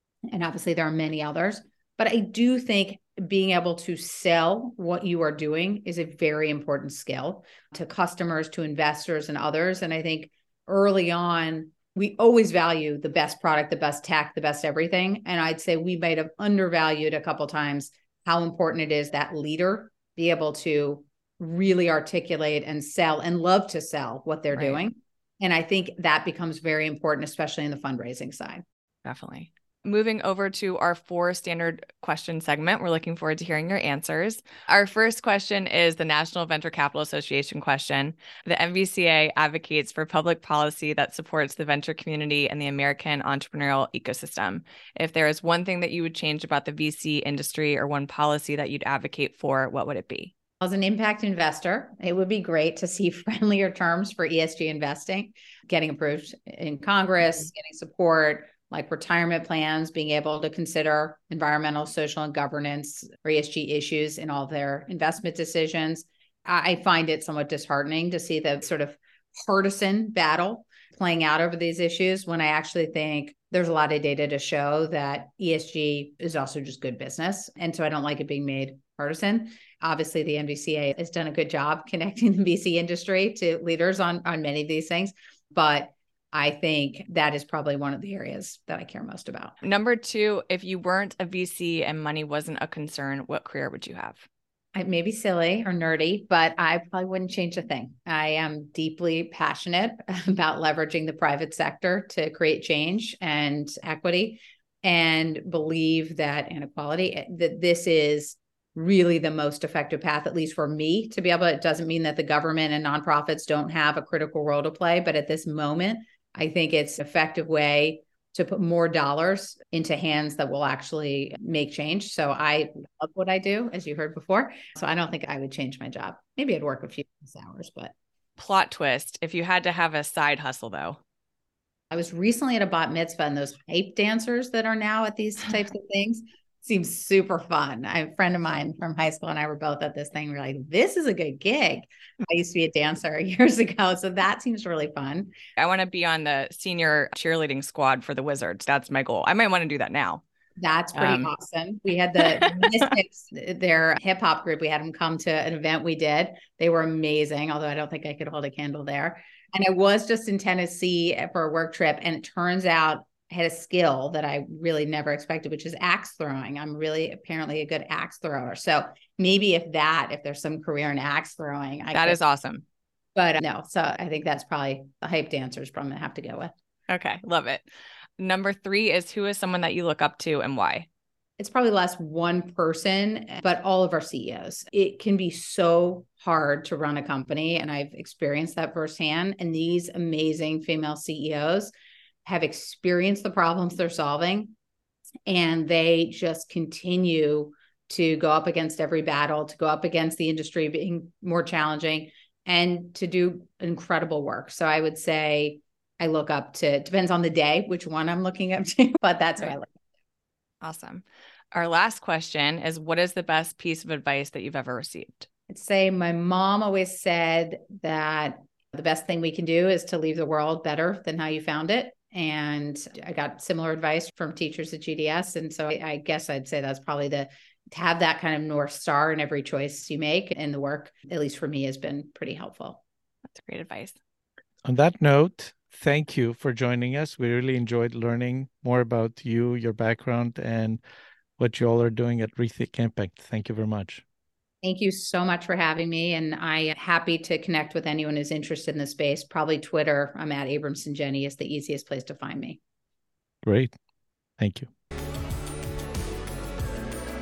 and obviously there are many others, but I do think being able to sell what you are doing is a very important skill to customers, to investors, and others. And I think early on, we always value the best product, the best tech, the best everything. And I'd say we might have undervalued a couple times how important it is that leader be able to really articulate and sell and love to sell what they're right. doing. And I think that becomes very important, especially in the fundraising side. Definitely moving over to our four standard question segment. We're looking forward to hearing your answers. Our first question is the National Venture Capital Association question. The NVCA advocates for public policy that supports the venture community and the American entrepreneurial ecosystem. If there is one thing that you would change about the VC industry or one policy that you'd advocate for, what would it be? As an impact investor, it would be great to see friendlier terms for ESG investing getting approved in Congress, mm-hmm. getting support like retirement plans, being able to consider environmental, social, and governance or ESG issues in all their investment decisions. I find it somewhat disheartening to see the sort of partisan battle playing out over these issues when I actually think there's a lot of data to show that ESG is also just good business. And so I don't like it being made partisan. Obviously, the NVCA has done a good job connecting the VC industry to leaders on, on many of these things. But I think that is probably one of the areas that I care most about. Number two, if you weren't a VC and money wasn't a concern, what career would you have? I may be silly or nerdy, but I probably wouldn't change a thing. I am deeply passionate about leveraging the private sector to create change and equity and believe that inequality eh, that this is really the most effective path at least for me to be able to it doesn't mean that the government and nonprofits don't have a critical role to play but at this moment I think it's an effective way to put more dollars into hands that will actually make change. So I love what I do, as you heard before. So I don't think I would change my job. Maybe I'd work a few hours, but plot twist. If you had to have a side hustle though. I was recently at a bat mitzvah and those hype dancers that are now at these types of things seems super fun. I, a friend of mine from high school and I were both at this thing. We are like, this is a good gig. I used to be a dancer years ago. So that seems really fun. I want to be on the senior cheerleading squad for the Wizards. That's my goal. I might want to do that now. That's pretty um, awesome. We had the Mystics, their hip hop group. We had them come to an event we did. They were amazing, although I don't think I could hold a candle there. And I was just in Tennessee for a work trip. And it turns out had a skill that I really never expected, which is axe throwing. I'm really apparently a good axe thrower. So maybe if that, if there's some career in axe throwing, I that could, is awesome. But uh, no, so I think that's probably the hype dancers from gonna have to go with. Okay, love it. Number three is who is someone that you look up to and why? It's probably less one person, but all of our CEOs. It can be so hard to run a company. And I've experienced that firsthand. And these amazing female CEOs have experienced the problems they're solving and they just continue to go up against every battle, to go up against the industry being more challenging and to do incredible work. So I would say I look up to. Depends on the day which one I'm looking up to, but that's right. what I look. Awesome. Our last question is what is the best piece of advice that you've ever received? I'd say my mom always said that the best thing we can do is to leave the world better than how you found it. And I got similar advice from teachers at GDS. And so I, I guess I'd say that's probably the to have that kind of North Star in every choice you make and the work, at least for me, has been pretty helpful. That's great advice. On that note, thank you for joining us. We really enjoyed learning more about you, your background, and what you all are doing at Rethink Impact. Thank you very much. Thank you so much for having me. And I am happy to connect with anyone who's interested in the space. Probably Twitter. I'm at Abramson Jenny is the easiest place to find me. Great. Thank you.